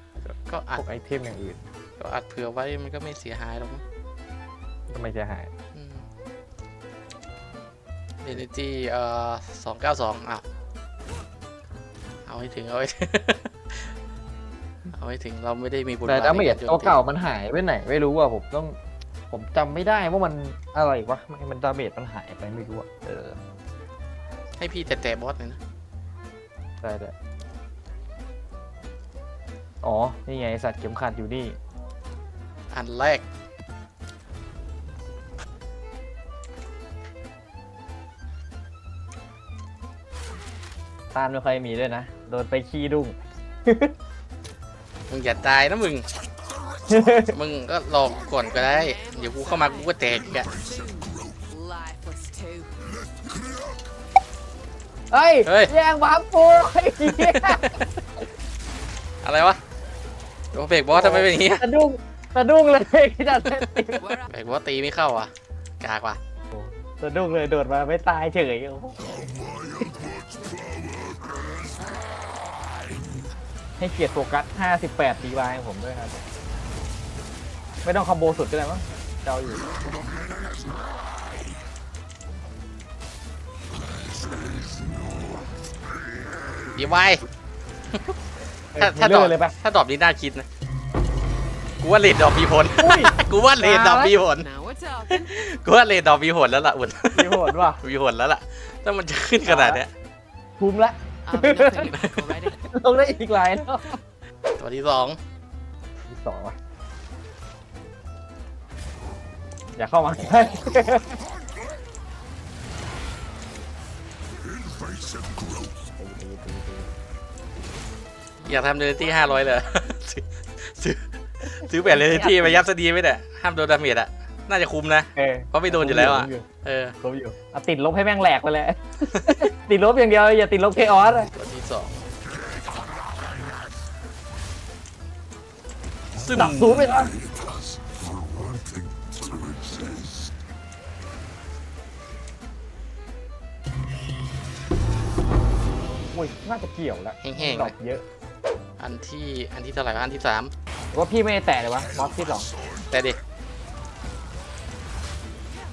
ก็พอัดวกไอเทมอย่างอื่นก็อัดเผื่อไว้มันก็ไม่เสียหายหรอกมั้งทำไมจะหายเดนิตี้เอ่อสองเก้าสองอ้าวเอาให้ถึงเอาให้ถึงเอาให้ถึงเราไม่ได้มีบทแต่บาทดาเมในจรโจตัวตีเก่ามันหายไปไหน ไม่รู้อะผมต้อง ผมจำไม่ได้ว่ามันอะไรวะไม่มันดาเมจมันหายไปไม่รู้อะเออให้พี่แต่แต่บอสเลยนะ ได้ได้อ๋อ นี่ไงสัตว์เข็มขัดอยู่นี่ อันแรกตานไม่ค่อยมีด้วยนะ โดนไปขี้ดุ้ง มึงอย่าตายนะมึง มึงก็รอกูก่อนก็ได้ เดี๋ยวกูเข้ามากูก็แตกอีกอะ Lifeless too. เฮ้ยเฮ้ย แย่งบัฟกูไอ้เหี้ยอะไรวะโดนเบรกบอสทำไมเป็นอย่างงี้สะดุ้งสะดุ้งเลยที่ดันเล่นติด Where เบรกบอสตีไม่เข้าอะกากว่ะสะดุ้งเลยโดดมาไม่ตายเฉยโอ้โหให้เกียรติโฟกัส 58ดีวายผมด้วยครับ ไม่ต้องคอมโบสุดก็ได้มั้งเจ้าอยู่ดีไว้เอถ้าอถ้าดรอปเลื่อนเลยปะถ้าดรอปนี้น่าคิดนะ กูว่าเลดดรอปมีผลอุ้ยกูว่าเลดดรอปมีผล now we're talking. กูว่าเลดดรอปมีผลแล้วล่ะอุ่นมีโหดว่ะมีผลแล้วล่ะ ถ้ามันจะขึ้นขนาดเนี้ยคุ้มละ I'll be nothing back already. ลงได้อีกหลายแล้วตัวที่สองอีกสองว่ะ อย่าเข้ามาใกล้อยากทำเดลิตี้ห้าร้อยเลยซื้อซื้อแผ่นเดลิตี้ไปยัดซะดีไหมเนี่ยห้ามโดนดาเมจอะ น่าจะคุ้มนะ เออเพราะไม่โดนอยู่แล้วอะ เออลบอยู่เอาติดลบให้แม่งแหลกไปเลย ติดลบอย่างเดียว อย่าติดลบเคออสอะตัวที่สองซึ่งดับศูนย์ไปแล้ว อ้ยน่าจะเกี่ยวแล้วแห้งๆดเลอยกเยอะอันที่อันที่เท่าไหร่วะอันที่สามหรือว่าพี่ไม่ได้แตะเลยวะมอสที่สองแต่ดิ